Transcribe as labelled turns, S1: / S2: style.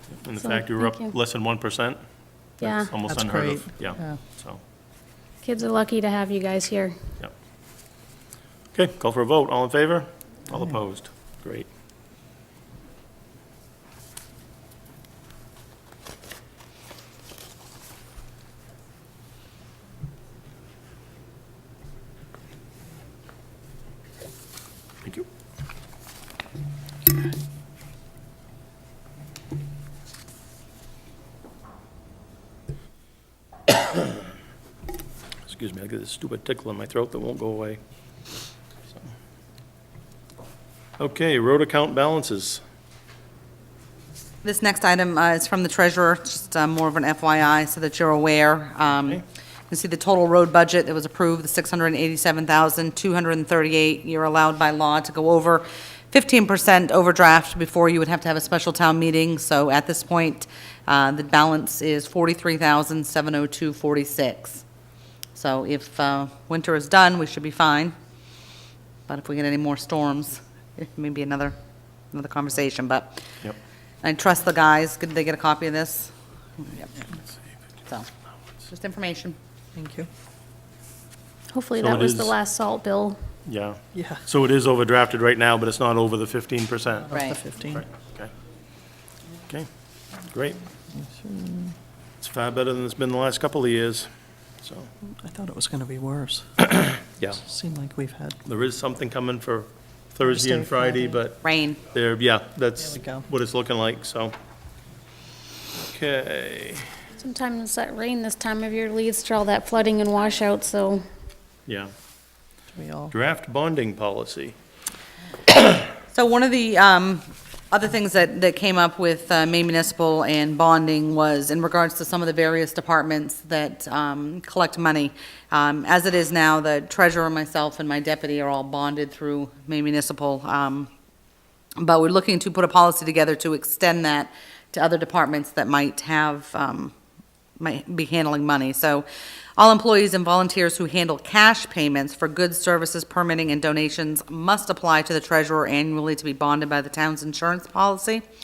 S1: And the
S2: So,
S1: fact you were up
S2: thank you.
S1: less than 1%?
S2: Yeah,
S1: That's almost
S3: That's
S1: unheard of.
S3: great.
S1: Yeah,
S3: Yeah.
S1: so,
S2: kids are lucky to have you guys here.
S1: yeah. Okay, call for a vote. All in favor? All opposed? Great. Thank you. Excuse me, I got this stupid tickle in my throat that won't go away. So. Okay, road account balances.
S4: This next item uh, is from the treasurer, It's just uh, more of an FYI, so that you're aware. Um, You can see the total road budget that was approved, the 687,238. You're allowed by law to go over 15% overdraft before you would have to have a special town meeting. So at this point, uh, the balance is 43,702.46. So if uh, winter is done, we should be fine. But if we get any more storms, it may be another, another conversation, but.
S1: Yep.
S4: I trust the guys, did they get a copy of this? Yep. So, just information.
S3: Thank you.
S2: Hopefully,
S1: So
S2: that
S1: it
S2: was the
S1: is-
S2: last salt bill.
S1: Yeah.
S3: Yeah.
S1: So it is overdrafted right now, but it's not over the 15%?
S4: Right.
S3: The 15.
S1: Right, okay. Okay, great. It's far better than it's been the last couple of years, so,
S3: I thought it was going to be worse.
S1: yeah.
S3: Seemed like we've had,
S1: There is something coming for Thursday and Friday,
S3: Thursday, Friday.
S1: but
S4: Rain.
S1: there, yeah, that's
S3: There we go.
S1: what it's looking like, so. Okay,
S2: Sometimes that rain this time of year leads to all that flooding and washout, so
S1: yeah.
S3: we all,
S1: Draft bonding policy.
S4: So one of the um, other things that, that came up with uh, Maine Municipal and bonding was in regards to some of the various departments that um, collect money. Um, As it is now, the treasurer, myself, and my deputy are all bonded through Maine Municipal. um, But we're looking to put a policy together to extend that to other departments that might have, um, might be handling money. So all employees and volunteers who handle cash payments for goods, services, permitting, and donations must apply to the treasurer annually to be bonded by the town's insurance policy.